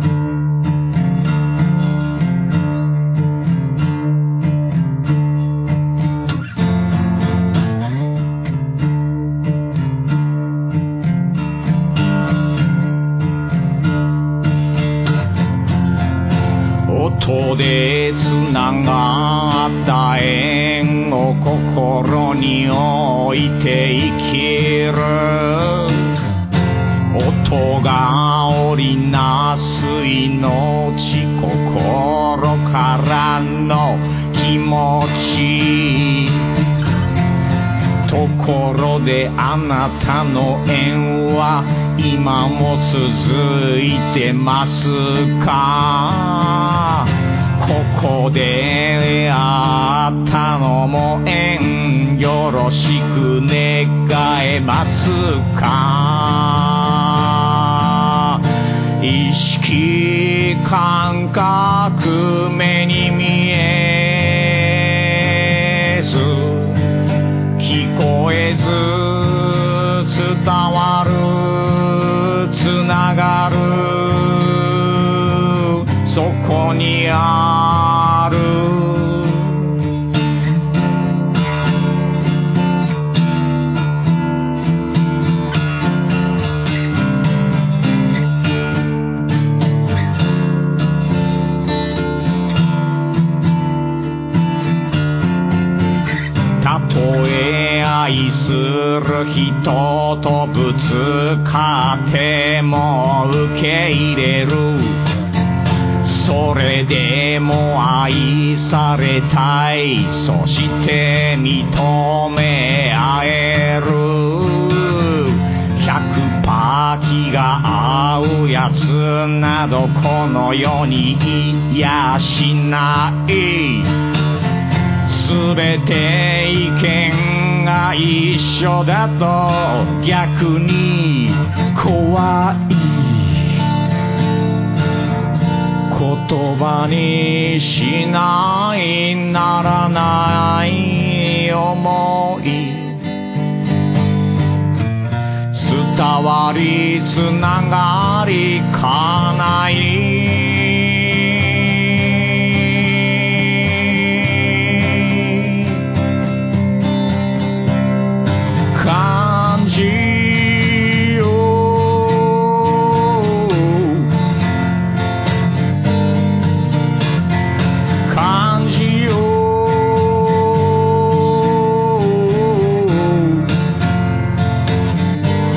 音でつながった縁を心に置いて生きる音が織りなす命心からの気持ちところであなたの縁は今も続いてますかここであったのも縁よろしく願えますか意識感覚目に見えず聞こえず伝わるつながるそこにあるたとえ愛する人とぶつかっても受け入れるそれでも愛されたいそして認め合える100パー気が合うやつなどこの世にいやしないすべて意見が一緒だと逆に怖い言そばにしないならない思い伝わりつながりかない感じよう感じよう